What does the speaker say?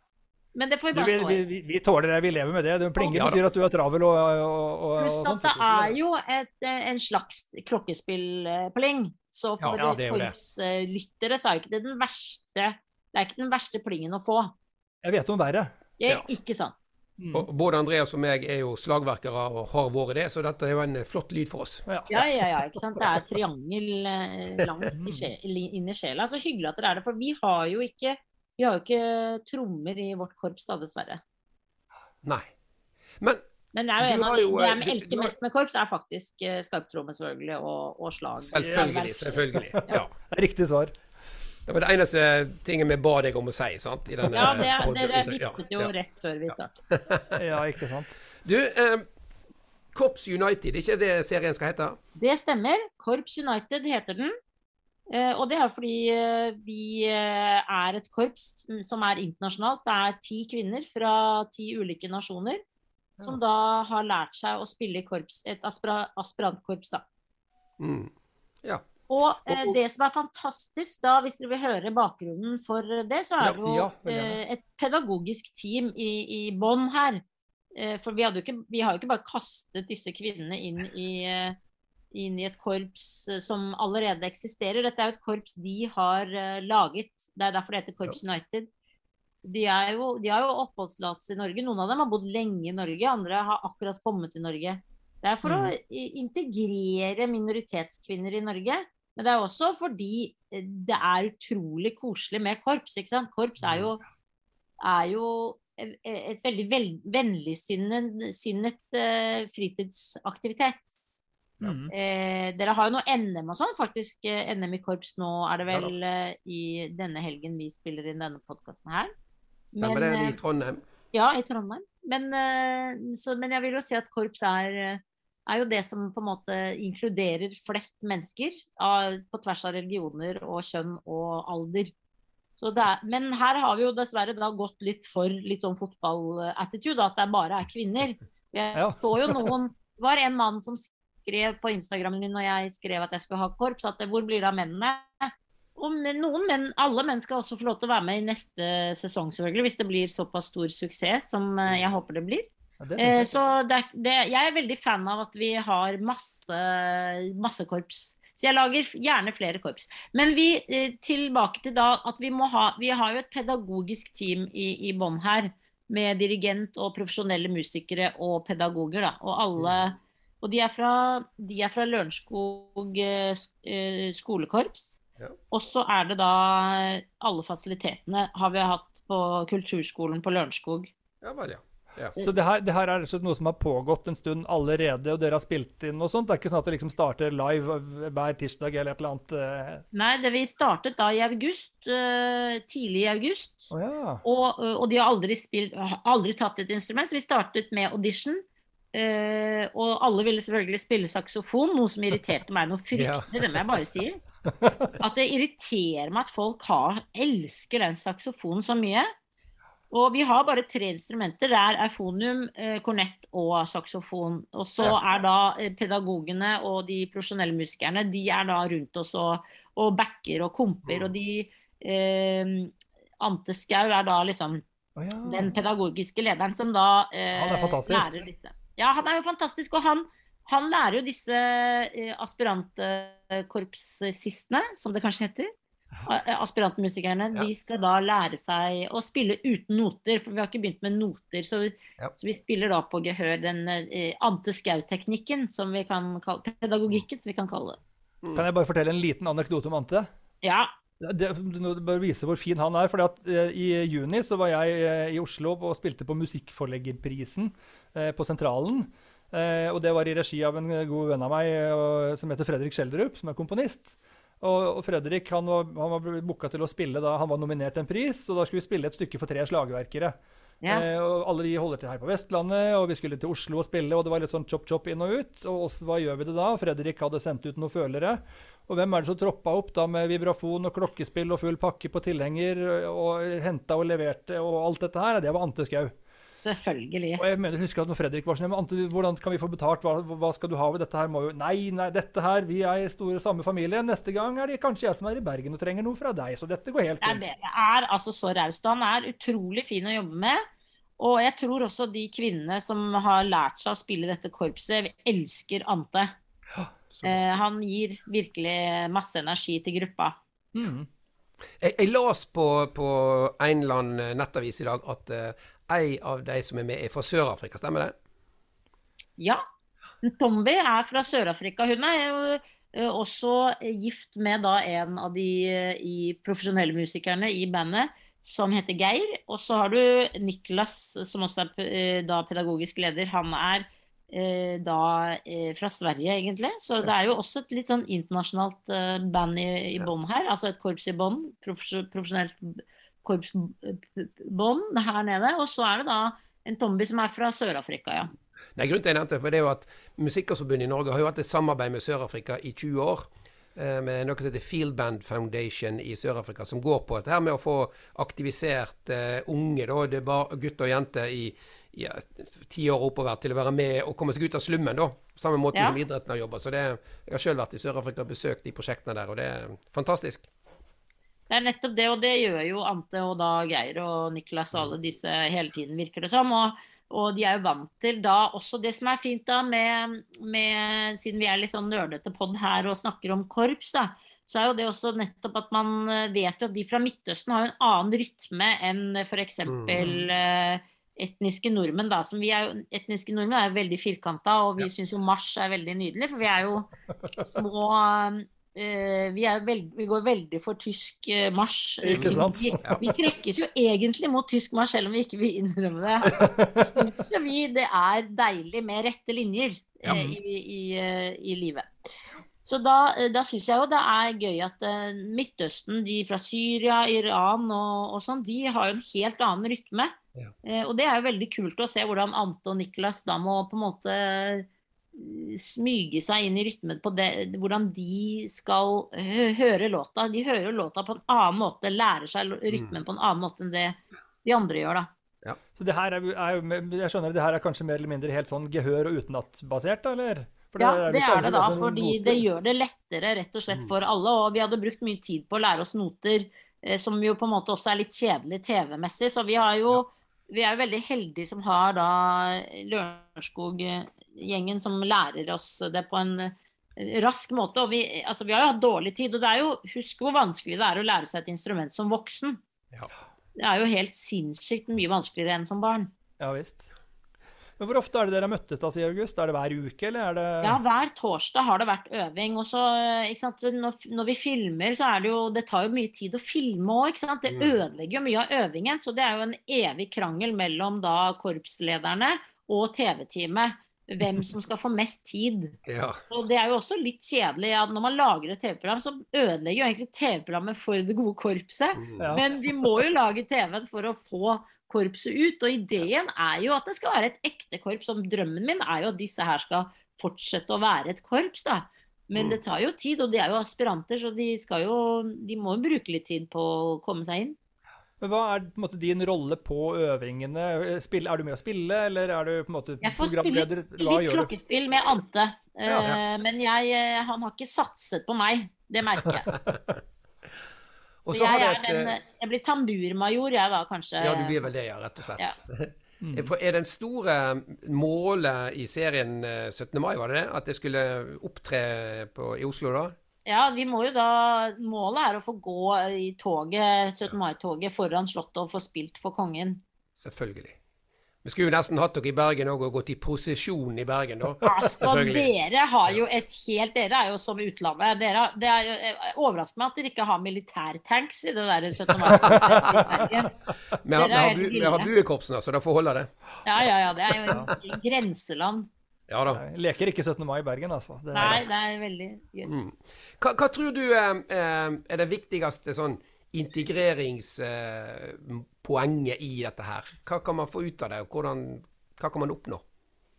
Men det får vi bare vi, stå i. vi, vi tåler det, vi lever med det. det plinger betyr at du er travel og, og, og, Pluss at det er jo et, en slags klokkespillpling. Så for Ja, er korpslyttere så er jo ikke det den verste Det er ikke den verste plingen å få. Jeg vet om verre. Det er Ja. ikke sant. Mm. Og både Andreas og meg er jo slagverkere og har vært det, så dette er jo en eh, flott lyd for oss. Ja. Ja, ja, ja, ikke sant. Det er triangel eh, langt inn i sjela. Så hyggelig at dere er det. For vi har jo ikke vi har jo ikke trommer i vårt korps, da, dessverre. Nei. Men Men det er jo en av jo, det eh, jeg du- elsker mest med korps, er faktisk uh, skarptromme, selvfølgelig, og, og slag. selvfølgelig, selvfølgelig. Ja. Det er riktig svar. Det var det eneste tingen vi ba deg om å si, sant? I denne Ja, det er, det ja, vitset jo ja. rett før vi startet. Ja, ikke sant. Du, eh, Korps United, ikke det serien skal hete? Det stemmer. Korps United heter den. Eh, og det er fordi eh, vi eh, er et korps som er internasjonalt. Det er ti kvinner fra ti ulike nasjoner som da har lært seg å spille i korps, et aspira aspirantkorps. da. Mm. Ja. Og eh, det som er fantastisk da, hvis dere vil høre bakgrunnen for det, så er det jo eh, et pedagogisk team i, i bånn her. Eh, for vi, ikke, vi har jo ikke bare kastet disse kvinnene inn i, eh, inn i et korps eh, som allerede eksisterer. Dette er jo et korps de har eh, laget. Det er derfor det heter Korps United. De, jo, de har jo oppholdstillatelse i Norge. Noen av dem har bodd lenge i Norge, andre har akkurat kommet til Norge. Det er for å integrere minoritetskvinner i Norge. Men det er også fordi eh, det er utrolig koselig med korps. ikke sant? Korps er jo, er jo et et veldig vel, vennligsinnet sinnet, eh, fritidsaktivitet. Mm. Eh, dere har jo noe NM og sånn, faktisk. eh, NM i korps nå er det Ja vel eh, i denne helgen vi spiller inn denne podkasten her. Stemmer det eh, i Trondheim? ja, i Trondheim. Men, eh, så, men jeg vil jo si at korps er, eh, er jo det som på en måte inkluderer flest mennesker av, på tvers av religioner og kjønn og alder. Så det er, men her har vi jo dessverre da gått litt for litt sånn fotballattitude, at det bare er kvinner. Jeg så jo noen Det var en mann som skrev på Instagrammen min når jeg skrev at jeg skulle ha korps, at hvor blir det av mennene? Og men- noen menn, alle menn skal også få lov til å være med i neste sesong, selvfølgelig, hvis det blir såpass stor suksess som eh, jeg håper det blir. Ja, det Eh, jeg. så det, er- det, jeg er veldig fan av at vi har masse, masse korps. Så jeg lager gjerne flere korps. Men vi, eh, tilbake til da at vi må ha Vi har jo et pedagogisk team i, i bånn her. Med dirigent og profesjonelle musikere og pedagoger. Da. Og alle Og de er fra, de er fra Lørenskog eh, eh, skolekorps. Ja. Og så er det da alle fasilitetene har vi hatt på kulturskolen på Lørenskog. Ja bare, ja. ja. Så det her, det her er slett noe som har pågått en stund allerede, og dere har spilt inn og sånt? Det er ikke sånn at det liksom starter live hver tirsdag eller et eller annet? eh? Nei, det vi startet da i august, eh, tidlig i august. Oh, ja. Og, og de har aldri, spilt, aldri tatt et instrument, så vi startet med audition. Eh, og alle ville selvfølgelig spille saksofon, noe som irriterte meg noe fryktelig, det må jeg bare si. At det irriterer meg at folk har, elsker den saksofonen så mye. Og vi har bare tre instrumenter. Det er eufonium, eh, kornett og saksofon. Og så Ja. er da eh, pedagogene og de profesjonelle musikerne de er da rundt oss og, og backer og komper. Mm. Og de uh, Ante Skau er da liksom oh, ja. den pedagogiske lederen som da lærer disse. Ja, han er jo fantastisk. Og han, han lærer jo disse aspirantkorpssistene, aspirantkorpsistene, som det kanskje heter. Eh, Aspirantmusikerne. Ja. De skal da lære seg å spille uten noter, for vi har ikke begynt med noter. Så, Ja. så vi spiller da på gehør den eh, Ante Skau-teknikken, som vi kan kalle pedagogikken, som vi kan kalle det. Kan jeg bare fortelle en liten anekdote om Ante? Ja. Det, det bare vise hvor fin han er. fordi at eh, I juni så var jeg eh, i Oslo og spilte på Musikkforleggerprisen eh, på Sentralen. Eh, og Det var i regi av en god venn av meg og, som heter Fredrik Schjelderup, som er komponist. Og, og Fredrik han var, han var booka til å spille da han var nominert til en pris, og da skulle vi spille et stykke for tre slagverkere. Ja. Eh, og alle vi holder til her på Vestlandet, og vi skulle til Oslo og spille, og det var litt sånn chop-chop inn og ut. Og oss, hva gjør vi det da? Fredrik hadde sendt ut noen følere. Og hvem er det som troppa opp da med vibrafon og klokkespill og full pakke på tilhenger, og henta og leverte og alt dette her? Det var Ante Skau. Selvfølgelig. Og jeg mener, husker at når Fredrik var sånn «Men Ante, hvordan kan vi få betalt? Hva, hva skal du ha ved dette her? Må jo Nei, nei, dette her, vi er i store samme familie. Neste gang er det kanskje jeg som er i Bergen og trenger noe fra deg. Så dette går helt fint. Det er altså så raus. Han er utrolig fin å jobbe med. Og jeg tror også de kvinnene som har lært seg å spille dette korpset, elsker Ante. Ja, Eh, han gir virkelig masse energi til gruppa. Mm. Jeg, jeg las på, på en eller annen nettavis i dag at uh, ei av de som er med, er fra Sør-Afrika. Stemmer det? Ja. Tombi er fra Sør-Afrika. Hun er jo eh, også gift med da en av de i profesjonelle musikerne i bandet, som heter Geir. Og så har du Niklas, som også er eh, da pedagogisk leder. Han er eh, da eh, fra Sverige, egentlig. Så det er jo også et litt sånn internasjonalt band i, i bånn her. Altså et korps i bånn. Profesjonelt korpsbånd her nede. Og så er det da en Tombi som er fra Sør-Afrika, ja. Nei, grunnen til jeg nevnte det, for det er jo at Musikkforbundet i Norge har jo hatt et samarbeid med Sør-Afrika i 20 år. Eh, Med noe som heter Fieldband Foundation i Sør-Afrika, som går på dette her med å få aktivisert eh, unge, da, det bare gutter og jenter i ja, ti år oppover, til å være med og komme seg ut av slummen, da. Samme måten Ja. som idretten har jobba. Så det, jeg har sjøl vært i Sør-Afrika og besøkt de prosjektene der, og det er fantastisk. Det er nettopp det, og det gjør jo Ante og da Geir og Niklas og alle disse hele tiden, virker det som. Og, og de er jo vant til da også det som er fint da med, med Siden vi er litt sånn nerdete pod her og snakker om korps, da. Så er jo det også nettopp at man eh, vet jo at de fra Midtøsten har jo en annen rytme enn f.eks. Mm. Eh, etniske nordmenn, da. Som vi er jo, etniske nordmenn er jo veldig firkanta, og vi Ja. syns jo marsj er veldig nydelig, for vi er jo små eh, vi, er veld, vi går veldig for tysk eh, marsj. Eh, Ikke sant? Vi, vi trekkes jo egentlig mot tysk marsj, selv om vi ikke vil innrømme det. Syns jo vi det er deilig med rette linjer Ja. eh, i, i, eh, i livet. Så da, eh, da syns jeg jo det er gøy at eh, Midtøsten, de fra Syria, Iran og, og sånn, de har jo en helt annen rytme. Ja. Eh, og det er jo veldig kult å se hvordan Ante og Niklas da må på en måte eh, smyge seg inn i rytmen på det, hvordan de skal høre låta. De hører jo låta på en annen måte, lærer seg rytmen på en annen måte enn det de andre gjør, da. Så det her er, er Jeg skjønner det her er kanskje mer eller mindre helt sånn gehør og utenat-basert, da, eller? For Ja, er det er det da, fordi noter? det gjør det lettere rett og slett Mm. for alle. Og vi hadde brukt mye tid på å lære oss noter, eh, som jo på en måte også er litt kjedelig TV-messig. Så vi har jo vi er jo veldig heldige som har da Lørenskog-gjengen som lærer oss det på en eh, rask måte. Og vi, altså, vi har jo hatt dårlig tid, og det er jo, husk hvor vanskelig det er å lære seg et instrument som voksen. Ja. Det er jo helt sinnssykt mye vanskeligere enn som barn. Ja visst. Men hvor ofte er det dere møttes da, sier August? Er det hver uke, eller er det Ja, hver torsdag har det vært øving. Og så, eh, ikke sant, når, når vi filmer, så er det jo Det tar jo mye tid å filme òg, ikke sant. Det Mm. ødelegger jo mye av øvingen. Så det er jo en evig krangel mellom da korpslederne og TV-teamet. Hvem som skal få mest tid. Ja. Og det er jo også litt kjedelig at når man lager et TV-program, så ødelegger jo egentlig TV-programmet for det gode korpset. Mm. Ja. Men vi må jo lage TV-en for å få korpset ut. Og ideen er jo at det skal være et ekte korps. Og drømmen min er jo at disse her skal fortsette å være et korps, da. Men Mm. det tar jo tid, og de er jo aspiranter, så de skal jo De må jo bruke litt tid på å komme seg inn. Men Hva er på en måte, din rolle på øvingene? Spill, er du med å spille, eller er du på en måte programleder? Jeg får spille Litt klokkespill med Ante. Ja, Eh, Men jeg, eh, han har ikke satset på meg. Det merker jeg. Og Så så har jeg, det et den, eh, jeg blir tamburmajor, jeg da, kanskje. Ja, du blir vel det, ja, rett og slett. Ja. Mm. For er den store målet i serien eh, 17. mai, var det det? At det skulle opptre på, i Oslo da? Ja, vi må jo da Målet er å få gå i toget, 17. mai-toget foran Slottet og få spilt for kongen. Selvfølgelig. Vi skulle jo nesten hatt dere i Bergen òg, og gått i prosesjon i Bergen, da. Altså, dere har jo et helt Dere er jo som utlandet. Dere, det er jo overrasker meg at dere ikke har militærtanks i det der 17. mai-toget. Vi har, vi har, bu, har buekorpsene, så det får holde, det. Ja, ja, ja. Det er jo et grenseland. Ja da. Jeg leker ikke 17. mai i Bergen, altså. Det er, Nei, det er veldig gøy. Mm. Hva, hva tror du eh, eh, er det viktigste sånn integreringspoenget i dette her? Hva kan man få ut av det, og hvordan, hva kan man oppnå?